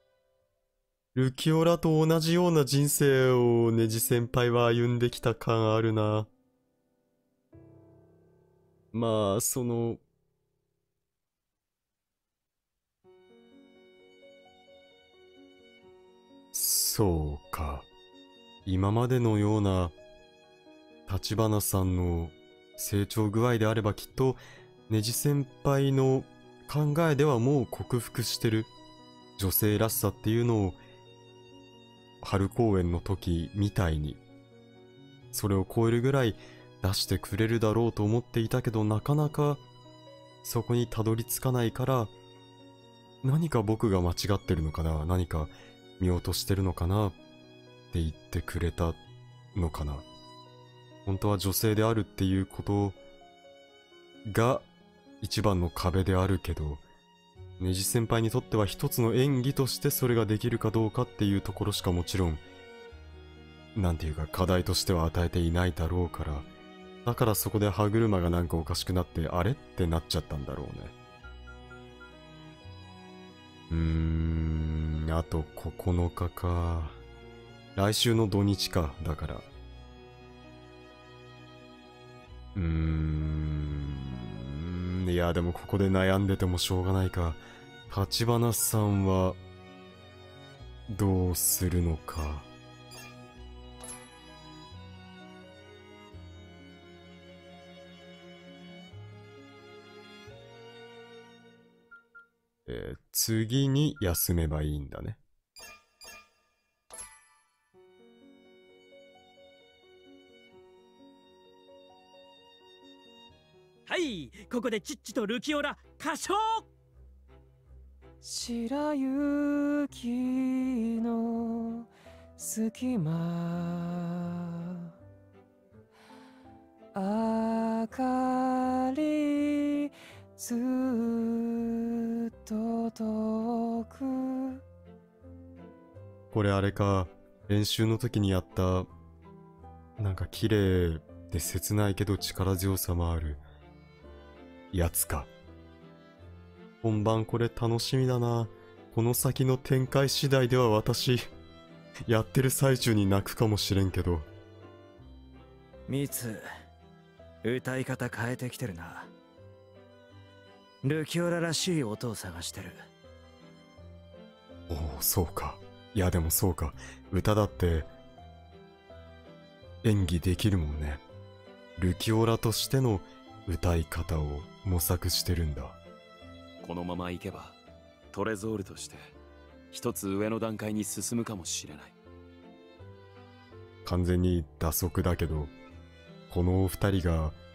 ルキオラと同じような人生をネジ先輩は歩んできた感あるな。まあ、その、そうか。今までのような立花さんの成長具合であればきっとネジ先輩の考えではもう克服してる女性らしさっていうのを春公演の時みたいにそれを超えるぐらい出してくれるだろうと思っていたけどなかなかそこにたどり着かないから何か僕が間違ってるのかな何か見落としてるのかなって言ってくれたのかな。本当は女性であるっていうことが一番の壁であるけどネジ先輩にとっては一つの演技としてそれができるかどうかっていうところしかもちろんなんていうか課題としては与えていないだろうからだからそこで歯車がなんかおかしくなってあれってなっちゃったんだろうね。うーんあと9日か。来週の土日かだから。うーんいやでもここで悩んでてもしょうがないか。立花さんはどうするのか？えー次に休めばいいんだね。はいここでチッチとルキオラ歌唱白雪の隙間明かりずっと遠く。これあれか練習の時にやったなんか綺麗で切ないけど力強さもあるやつか。本番これ楽しみだな。この先の展開次第では私やってる最中に泣くかもしれんけど。ミツ歌い方変えてきてるな。ルキオラらしい音を探してる。おおそうか。いやでもそうか。歌だって演技できるもんね。ルキオラとしての歌い方を模索してるんだこのままいけばトレゾールとして一つ上の段階に進むかもしれない。完全に打足だけどこのお二人が